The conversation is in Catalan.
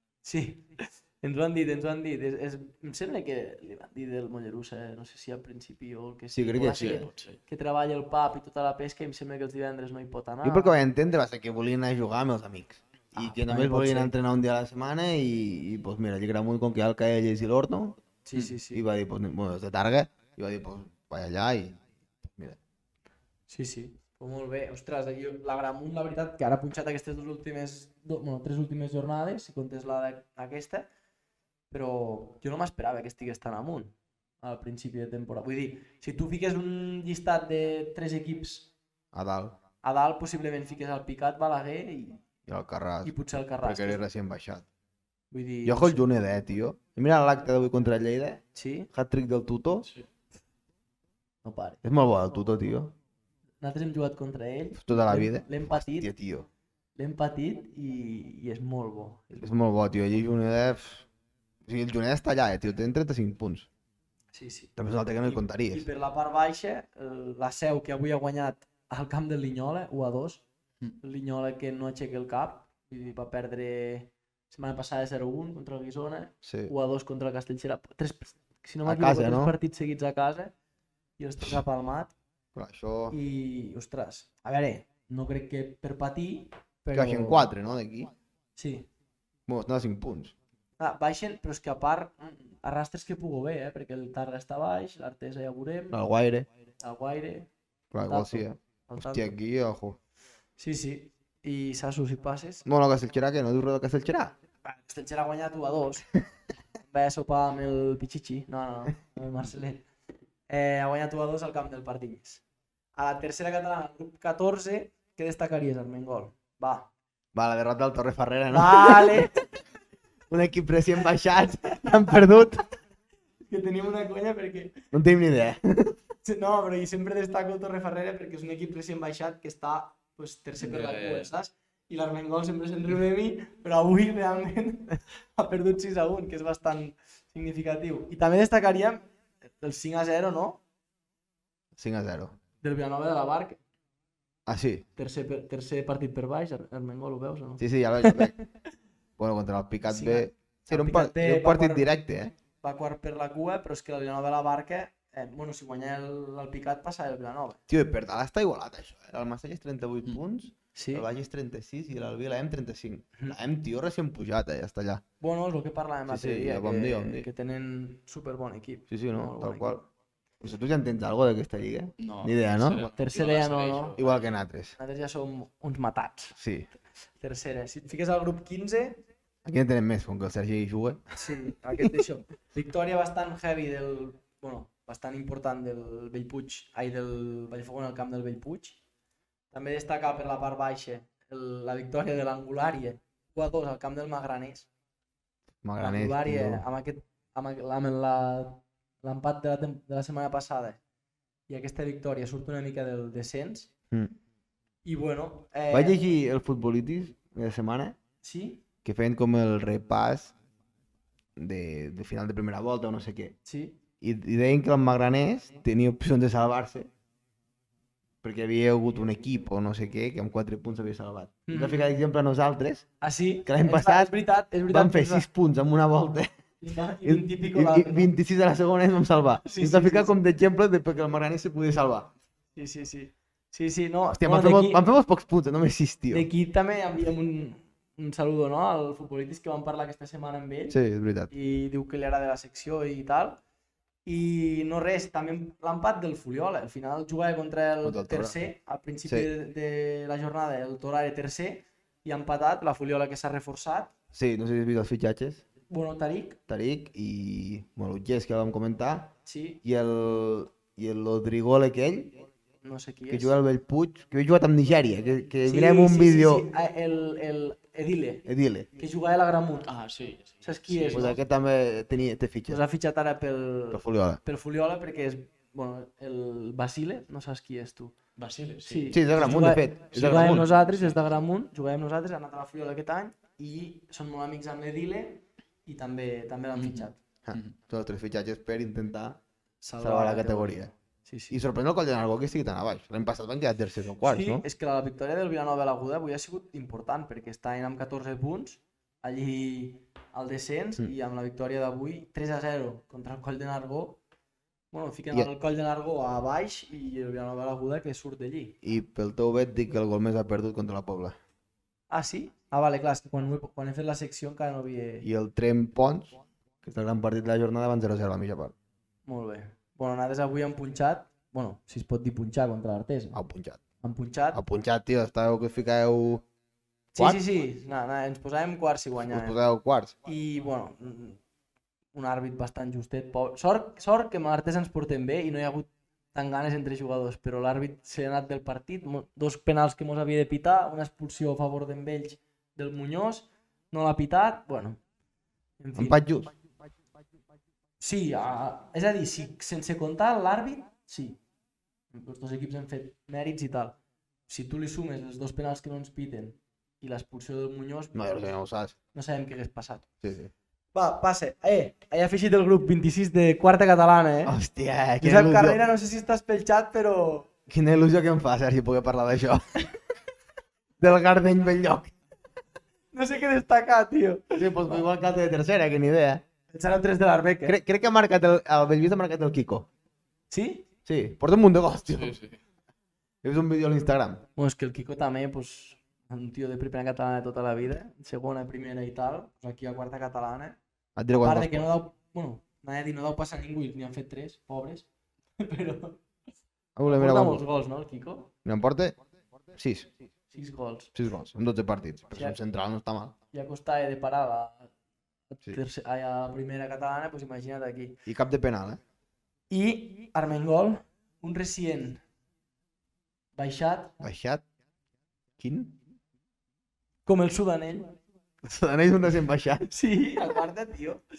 Sí. Ens ho han dit, ens ho han dit. És, és... Em sembla que li van dir del Mollerussa, eh? no sé si al principi o el que Sí, crec però que va ser sí, Que, eh? Potser. que treballa el pap i tota la pesca i em sembla que els divendres no hi pot anar. Jo pel que vaig entendre va ser que volien anar a jugar amb els amics. I Ah, que també només pot volien ser. entrenar un dia a la setmana i, i pues mira, Lligramunt, com que hi ha el Caelles i l'Horto, Sí, sí, sí. i va dir, pues, anem- bueno, és de Targa, i va dir, pues, vaig allà i... Mira. Sí, sí. Però molt bé. Ostres, aquí la Gramunt, la veritat, que ara ha punxat aquestes dues últimes, do, bueno, tres últimes jornades, si comptes la d'aquesta, però jo no m'esperava que estigués tan amunt al principi de temporada. Vull dir, si tu fiques un llistat de tres equips A dalt. a dalt, possiblement fiques el Picat, Balaguer i, I al Carràs. i potser el Carràs. Perquè era recient baixat. Vull dir... Jo no ojo el sé. Junet, eh, tio. I mira l'acte d'avui contra el Lleida, Sí? hat-trick del Tuto. Sí. No pare. És molt bo el Tuto, tio. Nosaltres hem jugat contra ell, Tota la l'hem- vida. l'hem patit, Hòstia, tio. l'hem patit i, i és molt bo. És És molt bo, tio. Allí Junet, eh... pf. O sigui, el Junet està allà, eh, tio. Tenen 35 punts. Sí, sí. També és un altre que no hi I- I contaries. per la part baixa, eh, la seu que avui ha guanyat al camp del Linyola, 1 a 2. Mm. El Linyola que no aixeca el cap, vull dir, va perdre setmana passada 0-1 contra el Guissona, Sí. 1 a 2 contra el Castellxera. Tres, si no A m'equivoco, casa, tres no? partits seguits a casa i els tres ha palmat. Clar, això... I, ostres, a veure, no crec que per patir, Però... però... Baixen 4, no, d'aquí? Sí. Bueno, estan a 5 punts. Ah, baixen, però és que a part, mm, arrastres que pugo bé, eh? perquè el Targa està baix, l'Artesa ja ho veurem, El Guaire, el Guaire, clar, igual sí, eh? el Hòstia, aquí, ojo. Sí, sí. I Sassu, si passes... No, no, Castellxerà, que no diu res del Castellxerà? Estelxer ha guanyat 1 a 2. Va a sopar amb el Pichichi. No, no, no. Amb el Marcelet. Eh, ha guanyat 1 a 2 al camp del Pardinyes. A la tercera catalana, grup 14, què destacaries, Armengol? Va. Va, la derrota del Torre Ferrera, no? Vale! Un equip recient baixat, han perdut. que tenim una conya perquè... No en tenim ni idea. No, però i sempre destaco el Torre Ferrera perquè és un equip recient baixat que està pues, tercer per la Ja, ja, cua, ja. saps? I l'Armengol sempre se'n riu de mi, però avui realment ha perdut 6 a 1, que és bastant significatiu. I també destacaríem el 5 a 0, no? 5 a 0. Del Vilanova de la Barca. Ah, sí? Tercer, per, tercer partit per baix, Ar- Armengol, ho veus o no? Sí, sí, ja veig, ja veig. bueno, contra el Picat Sí, B... Sí, era un, Picat par B era un va partit guardar- directe, eh? Va quart per la cua, però és que el Vilanova de la Barca, eh, bueno, si guanya el, el Picat passa el Vilanova. Tio, i per dalt està igualat, això. Eh? El Massatge és 38 Mm. punts, Sí. el Baix és 36 i l'Albi la M 35. Mhm. La M, tio, recient pujat, eh? Ja està allà. Bueno, és el que parlàvem Sí, l'altre sí, dia, ja vam que, dir, ja vam dir. que tenen superbon equip. Sí, sí, no? Molt Tal guai. qual. O sigui, tu ja entens alguna cosa d'aquesta lliga? No. Ni idea, no? Tercera ja no, no. Igual que nosaltres. Nosaltres ja som uns matats. Sí. Tercera, si et fiques al grup 15, Aquí en tenen més, com que el Sergi hi juga. sí, aquest això. Victòria bastant heavy del... Bueno, bastant important del Bellpuig, ai, del Vallfogona al camp del Bellpuig. També destacar per la part baixa el, la victòria de l'Angulària, 1 a 2 al camp del Magranés. M'agrada L'Angulària, més. amb aquest amb, aqu- amb la- l'empat de, la, tem- de la setmana passada i aquesta victòria surt una mica del descens. Mm. I bueno... Eh, Vaig llegir el futbolitis de setmana, Sí? que feien com el repàs de, de final de primera volta o no sé què. Sí? I, i deien que el Magranés tenia opcions de salvar-se perquè hi havia hagut un equip o no sé què que amb 4 punts s'havia salvat. Mm. Mhm. De ficar exemple a nosaltres, Ah, sí? Que l'any És ver- passat és veritat, és veritat. vam fer que ens va- 6 punts en una volta ens va- i, un típic i, la... i 26 a la segona ens vam salvar. Sí, Sí, Ens va sí, ficar sí, com d'exemple de perquè el Magranés se podia salvar. Sí, sí, sí. Sí, sí, no. Hòstia, bueno, bueno, vam, fer, d'aquí- molt- vam fer molts pocs punts, eh? només 6, tio. D'aquí també enviem un, un saludo, no?, al futbolitis que vam parlar aquesta setmana amb ell. Sí, és veritat. I diu que li agrada la secció i tal. I no res, també l'empat del Fuliola. Al final jugava contra el Contra el Torà. tercer, al principi Sí. de, de la jornada el Torà era tercer i ha empatat la Fuliola que s'ha reforçat. Sí, no sé si has vist els fitxatges. Bueno, Taric, Tarik i bueno, Jess, que vam comentar, sí, i el, i el Odrigol aquell, no sé qui que és. juga al Bellpuig, que havia jugat amb Nigèria, que, que Sí, mirem un sí, sí, vídeo, Sí, Ah, El, el Edile, eh, dile, que jugava a la Gramut. Ah, sí. sí. Saps qui és? pues aquest també tenia, té Que fitxes. l'ha fitxat ara pel, Però Fuliola. pel Fuliola perquè és bueno, el Basile, no saps qui és tu. Basile, sí. Sí, és de Gramunt, de fet. És de jugàvem Gramunt. nosaltres, és de Gramunt, jugàvem nosaltres, ha anat a la Fuliola aquest any i som molt amics amb l'Edile i també també l'han Mhm. fitxat. Ah, Mhm. Tots els tres fitxatges per intentar Mm-hmm. Salvar, salvar la categoria. Sí, sí. I sorprèn el Coll de Nargó que estigui tan a baix. L'any passat van quedar tercers o quarts, sí, no? és que la victòria del Vilanova a l'Aguda avui ha sigut important perquè està en amb 14 punts allí al descens Mm. i amb la victòria d'avui 3 a 0 contra el Coll de Nargó bueno, fiquen I- el Coll de Nargó a baix i el Vilanova a l'Aguda que surt d'allí I pel teu bet dic que el gol més ha perdut contra la Pobla. ah sí? ah vale, clar, és que quan, ho he- quan he fet la secció encara no havia... I el Trem Pons, que és el gran partit de la jornada, van 0-0 a la mitja part. molt bé bueno, nosaltres avui han punxat bueno, si es pot dir punxar contra l'Artesa Au punxat. han punxat Au punxat, tio. Estàveu que ficàveu... sí, quart? sí, sí, na, na, ens posàvem quarts si Us guanyàvem posàveu quarts. I, bueno, mm, un àrbit bastant justet. Pobre. Sort, sort que amb l'Artes ens portem bé i no hi ha hagut tant ganes entre jugadors, però l'àrbit s'ha anat del partit, mo- dos penals que mos havia de pitar, una expulsió a favor d'en Vells del Muñoz, no l'ha pitat, bueno... En fi, Empat just. sí, a, és a dir, si, sense comptar l'àrbit, sí. Els dos equips han fet mèrits i tal. Si tu li sumes els dos penals que no ens piten i l'expulsió del Muñoz, No, ja ho sé, ja ho saps. no sabem què hagués passat. Sí, sí. Va, passa. Eh, hi ha afegit el grup 26 de quarta catalana, eh? Hòstia, quina Josep il·lusió. Carrera, no sé si estàs pel xat, però... Quina il·lusió que em fa, Sergi, poder parlar d'això. Del Gardeny Belllloc. No sé què destacar, tio. Sí, doncs m'ho igual que de tercera, que ni idea. El 03 de l'Arbec, eh? Crec, crec que ha marcat el, el Bellvís ha marcat el Kiko. Sí? Sí, porta un munt de gols, tio. Sí, sí. He vist un vídeo a l'Instagram. Bueno, és que el Kiko també, pues, un tio de primera catalana de tota la vida, segona, primera i tal, pues aquí a quarta catalana. Et diré A quan part de que no deu... Bueno, anava a dir, no deu passar a ningú i n'hi han fet tres, pobres. però Voler, porta mira, quan... molts gols, no, el Kiko? Mira, em porta 6. Sis gols. 6 gols, en 12 partits. Per Ja. ser un central no està mal. Ja costava de parar a la, Sí. terce- ai, a la primera catalana, pues imagina't aquí. I cap de penal, eh? I Armengol, un recient baixat, Baixat. Quin? com el sudanell. Sodanell un recent baixat. Sí, aparta, tio.